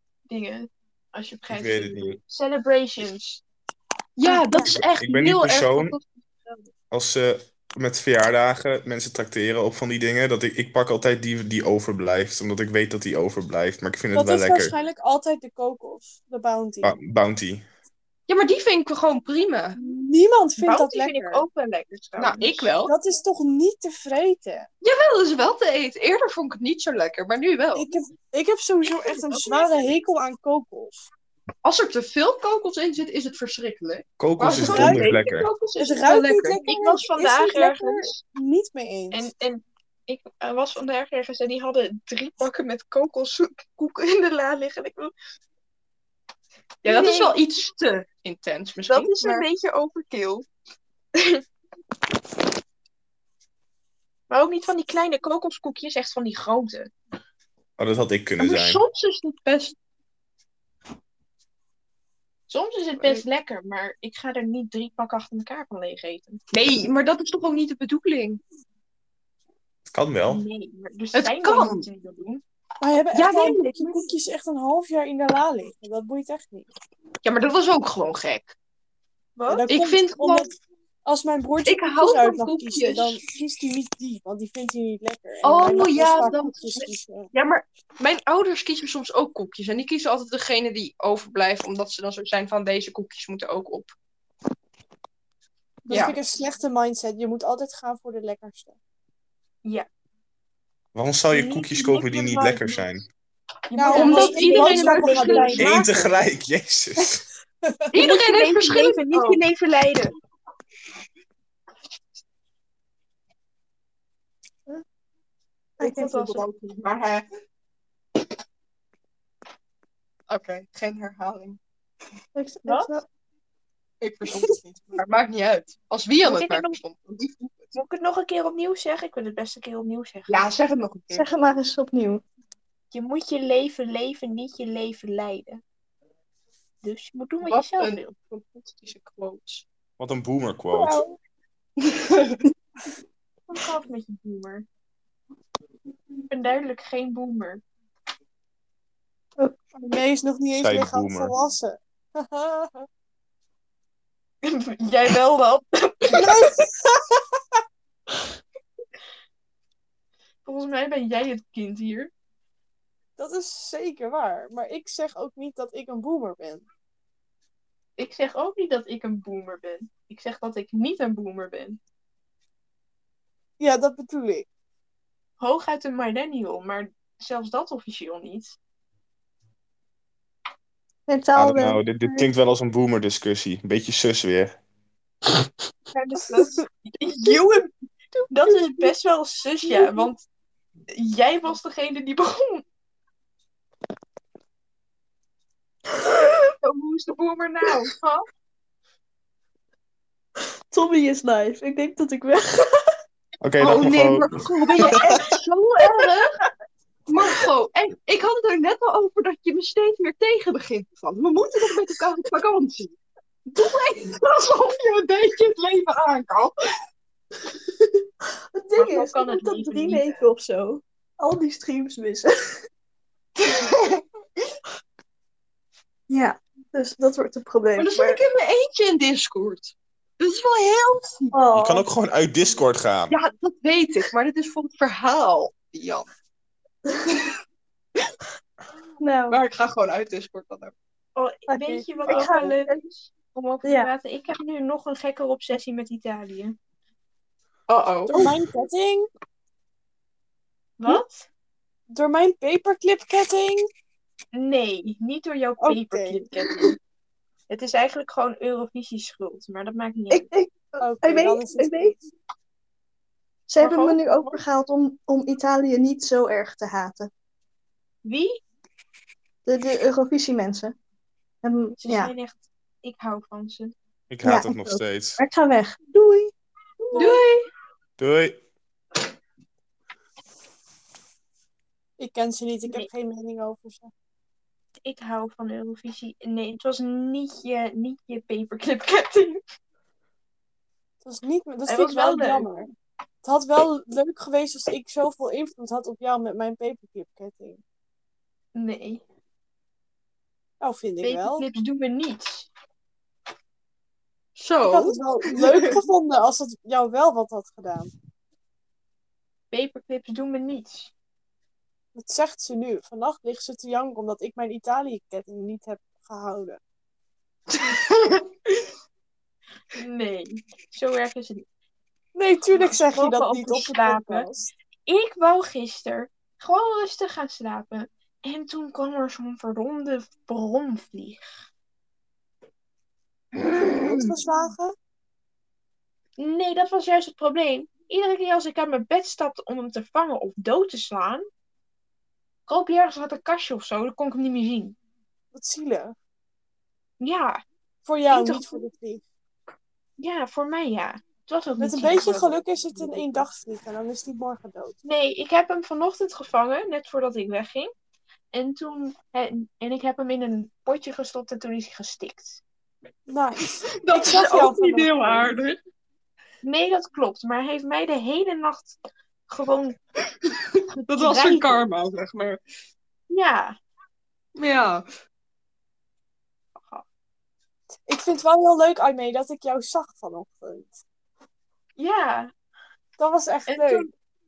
dingen. Als je begrijpt. Ik weet wat het bedoel. niet. Celebrations. Ja, dat is echt Ik ben die heel erg persoon. fantastisch. Als ze met verjaardagen mensen trakteren op van die dingen, dat ik, ik pak altijd die die overblijft, omdat ik weet dat die overblijft. Maar ik vind het Dat wel Ah. is lekker. waarschijnlijk altijd de kokos. De bounty. Ba- Bounty. Ja, maar die vind ik gewoon prima. Niemand vindt Bounty dat vind lekker. ik ook wel lekker trouwens. Nou, ik wel. Dat is toch niet te vreten? Jawel, dat is wel te eten. Eerder vond ik het niet zo lekker, maar nu wel. Ik heb, ik heb sowieso echt een zware hekel aan kokos. Als er te veel kokos in zit, is het verschrikkelijk. Kokos Maar is het ruikt donders lekker. Kokos Het is Dus wel ruikt niet lekker. lekker. Ik was Is niet vandaag lekker. ergens. Niet mee eens. En, en ik eh, was vandaag ergens en die hadden drie pakken met kokoskoeken in de la liggen. En ik, dacht, Ja, dat is Nee. wel iets te intens misschien. dat is een maar- beetje overkill. maar ook niet van die kleine kokoskoekjes, echt van die grote. Oh, dat had ik kunnen Maar zijn. soms is het best... Soms is het best lekker, maar ik ga er niet drie pakken achter elkaar van leeg eten. Nee, maar dat is toch ook niet de bedoeling? Het kan wel. Nee, maar dus Het zijn kan. mensen die dat doen. Maar hebben Ja, echt al nee, die koekjes echt een half jaar in de la liggen. Dat boeit echt niet. Ja, maar dat was ook gewoon gek. En dat Ik komt vind omdat gewoon- Als mijn broertje Ik koekjes hou uit van mag koekjes. kiezen, dan kiest hij niet die. Want die vindt hij niet lekker. En Oh, hij mag best ja, vaak dat- koekjes kiezen. Ja, maar mijn ouders kiezen soms ook koekjes. En die kiezen altijd degene die overblijft, omdat ze dan zo zijn van deze koekjes moeten ook op. Dat Ja. vind ik een slechte mindset. Je moet altijd gaan voor de lekkerste. Waarom zou je Niet koekjes kopen die lekker niet maar lekker niet. zijn? Nou, omdat als ik iedereen boodschappen een ga verschillende- doen, Eén tegelijk, jezus. Iedereen heeft Leven, verschillende leven, Niet Oh. je leven leiden. Ik vind het wel Maar eh, Oké, geen herhaling. Ik- ik Wat? snap- Ik verstond het niet. Maar het maakt niet uit. Als wie Moet het ik maar het nog- verstond. want die- Moet ik het nog een keer opnieuw zeggen? Ik wil het best een keer opnieuw zeggen. Ja, zeg het nog een keer. Zeg het maar eens opnieuw. Je moet je leven leven, niet je leven leiden. Dus je moet doen wat, Wat je zelf een- wil. Fantastische quotes. Wat een boomer quote. Nou, wat gaat met je boomer? Ik ben duidelijk geen boomer. Nee, is nog niet eens Zij legaal boomer. volwassen. Jij wel dan? Volgens mij ben jij het kind hier. dat is zeker waar. Maar ik zeg ook niet dat ik een boomer ben. Ik zeg ook niet dat ik een boomer ben. Ik zeg dat ik niet een boomer ben. Ja, dat bedoel ik. Hooguit een millennial, maar zelfs dat officieel niet. Mentaal I eh, don't wel. know, Ah, nou, dit, dit klinkt wel als een boomer discussie. Beetje sus weer. Ja, dus dat, Joe, dat is best wel sus, ja. Want jij was degene die begon. Zo, Hoe is de boomer nou? Huh? Tommy is live. Ik denk dat ik weg. Oké, Oh, dat mag ook. Margot, ben je echt zo erg? Margot, echt, ik had het er net al over dat je me steeds weer tegen begint te vallen. We moeten nog met elkaar op vakantie. Doe even alsof je een beetje het leven aan kan. Het Maar ding zo is, kan ik het moet dat leven drie niet. weken of zo. Al die streams missen. ja, dus dat wordt een probleem. Maar dan zit Maar ik in mijn eentje in Discord. Dat is wel heel ziek. Oh. Je kan ook gewoon uit Discord gaan. Ja, dat weet ik, maar dit is voor het verhaal, Jan. Nou, Maar ik ga gewoon uit Discord dan ook. Oh, Oké. Weet je wat Ik ook ga- wel leuk is om over te Ja. praten? Ik heb nu nog een gekkere obsessie met Italië. Uh-oh. Door mijn ketting, Hm? Wat? door mijn paperclip ketting. Nee, niet door jouw Oké. paperclipketting. Het is eigenlijk gewoon Eurovisie schuld, maar dat maakt niet uit. ik, ik, Oké, ik weet, dan is het- ik weet. Ze hebben me Margot? nu overgehaald om, om Italië niet zo erg te haten. Wie? De, de Eurovisie-mensen. Hebben- Ze ja, zijn echt... Ik hou van ze. Ik haat Ja, het ik nog ook. steeds. maar ik ga weg. Doei. Doei! Doei. Ik ken ze niet, ik heb Nee. geen mening over ze. Ik hou van Eurovisie. Nee, het was niet je, niet je paperclipketting. Dat is niet, dat Hij vind was ik wel wel leuk. jammer. Het had wel leuk geweest als ik zoveel invloed had op jou met mijn paperclip ketting. Nee, Nou, vind ik wel. paperclips doen me niets. Zo. Ik had het wel leuk gevonden als het jou wel wat had gedaan. Paperclips doen me niets. Dat zegt ze nu. Vannacht ligt ze te janken omdat ik mijn Italië-ketting niet heb gehouden. Nee, zo erg is het niet. Nee, tuurlijk zeg je dat Gesproken niet over op de slapen. podcast. Ik wou gisteren gewoon rustig gaan slapen. En toen kwam er zo'n verronde bronvlieg. Rondgeslagen? Nee, dat was juist het probleem. Iedere keer als ik uit mijn bed stapte om hem te vangen of dood te slaan, kroop hij ergens uit een kastje of zo. Dan kon ik hem niet meer zien. Wat zielig. Ja, Voor jou, Ging toch niet voor de vlieg. Ja, voor mij ja. Het was ook Met een niet beetje zielig. geluk is het een één dag vlieg en dan is die morgen dood. Nee, ik heb hem vanochtend gevangen, net voordat ik wegging. En toen. En, en ik heb hem in een potje gestopt en toen is hij gestikt. Nice. Dat Ik zag is jou ook niet vannacht. heel aardig. Nee, dat klopt. Maar hij heeft mij de hele nacht gewoon. Dat was zijn Rijden. karma, zeg maar. Ja. Ja. Ik vind het wel heel leuk, Aimee, dat ik jou zag vanochtend. Ja. Dat was echt En leuk. toen.